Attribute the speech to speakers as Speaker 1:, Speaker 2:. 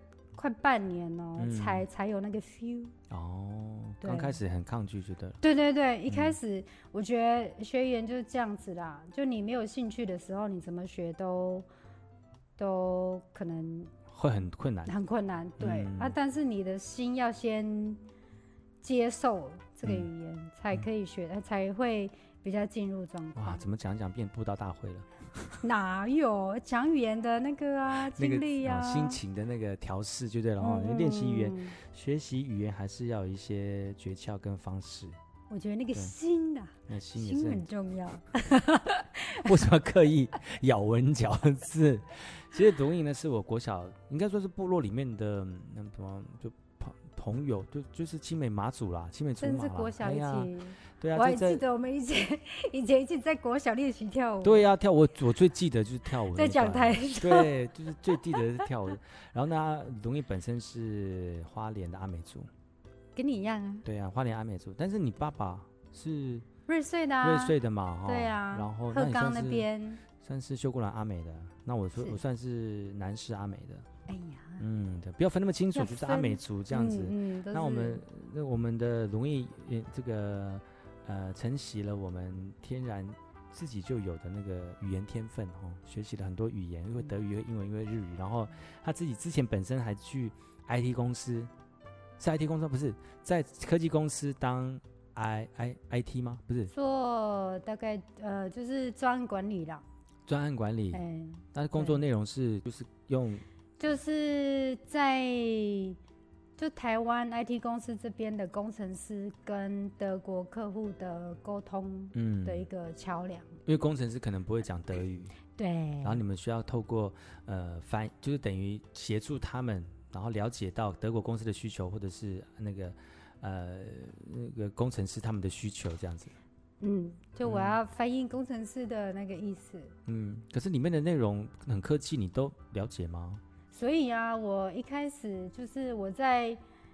Speaker 1: 快半年哦、
Speaker 2: 嗯
Speaker 1: 才才有那个 feel。
Speaker 2: 哦，
Speaker 1: 对
Speaker 2: 刚开始很抗拒，觉得
Speaker 1: 对对对，一开始我觉得学语言就是这样子啦，就你没有兴趣的时候，你怎么学都都可能
Speaker 2: 会很困难。
Speaker 1: 很困难，对、
Speaker 2: 嗯
Speaker 1: 啊。但是你的心要先接受这个
Speaker 2: 嗯
Speaker 1: 语言，才可以学，才会比较进入状
Speaker 2: 哇，
Speaker 1: 况。
Speaker 2: 怎么讲讲变布道大会了？
Speaker 1: 哪有讲语言的那个啊，
Speaker 2: 那
Speaker 1: 经历
Speaker 2: 个
Speaker 1: 呀、
Speaker 2: 啊
Speaker 1: 啊
Speaker 2: 心情的那个调试，就对了哦。
Speaker 1: 嗯
Speaker 2: 练习语言，
Speaker 1: 嗯
Speaker 2: 学习语言还是要有一些诀窍跟方式。
Speaker 1: 我觉得那个
Speaker 2: 对
Speaker 1: 心啊，
Speaker 2: 那心也
Speaker 1: 心
Speaker 2: 是
Speaker 1: 很
Speaker 2: 很，
Speaker 1: 重要。
Speaker 2: 为什么刻意咬文嚼字？ 其实毒瘾呢，是我国小应该说是部落里面的嗯那什么就朋朋友，就就是青梅马祖啦，青梅竹
Speaker 1: 甚
Speaker 2: 马
Speaker 1: 至
Speaker 2: 啦，
Speaker 1: 国小
Speaker 2: 哎
Speaker 1: 一
Speaker 2: 呀
Speaker 1: 起，
Speaker 2: 对
Speaker 1: 我
Speaker 2: 啊，
Speaker 1: 还
Speaker 2: 就
Speaker 1: 记
Speaker 2: 在
Speaker 1: 得我们以前以前一起在国小练习跳舞，
Speaker 2: 对呀、跳我我最记得就是跳舞
Speaker 1: 在
Speaker 2: 那
Speaker 1: 讲
Speaker 2: 段
Speaker 1: 台上，
Speaker 2: 对，就是最记得是跳舞。然后呢，龙毅本身是花莲的阿美族，
Speaker 1: 跟你一样啊，
Speaker 2: 对啊，花莲阿美族。但是你爸爸是
Speaker 1: 瑞穗的啊，
Speaker 2: 瑞穗的嘛，哈、
Speaker 1: 对啊，
Speaker 2: 然后那
Speaker 1: 鹤
Speaker 2: 你
Speaker 1: 冈
Speaker 2: 算
Speaker 1: 那
Speaker 2: 是
Speaker 1: 边，
Speaker 2: 算是修过来阿美的，那我说
Speaker 1: 是
Speaker 2: 我算是南师阿美的，
Speaker 1: 哎呀，
Speaker 2: 嗯，对，不要分那么清楚，
Speaker 1: 要
Speaker 2: 就是阿美
Speaker 1: 分
Speaker 2: 族这样子。
Speaker 1: 嗯，嗯都
Speaker 2: 那我
Speaker 1: 是
Speaker 2: 们那我们的容易也这个呃承袭了我们天然自己就有的那个语言天分哦，学习了很多语言，因为德
Speaker 1: 嗯
Speaker 2: 语、因为英文、因为日语，然后他自己之前本身还去 IT 公司，是 IT 公司吗不是在科技公司当 I I IT 吗？不是
Speaker 1: 做大概呃就是专案管理啦，
Speaker 2: 专案管理，
Speaker 1: 嗯，
Speaker 2: 但是工作
Speaker 1: 对
Speaker 2: 内容是就是用
Speaker 1: 就是在就台湾 IT 公司这边的工程师跟德国客户的沟通
Speaker 2: 嗯，
Speaker 1: 的一个桥梁，
Speaker 2: 因为工程师可能不会讲德语。
Speaker 1: 对
Speaker 2: 然后你们需要透过呃翻，就是等于协助他们，然后了解到德国公司的需求，或者是那个呃那个工程师他们的需求这样子。
Speaker 1: 嗯，就我要翻译工程师的那个意思。
Speaker 2: 嗯，可是里面的内容很科技，你都了解吗？
Speaker 1: 所以啊，我一开始就是我在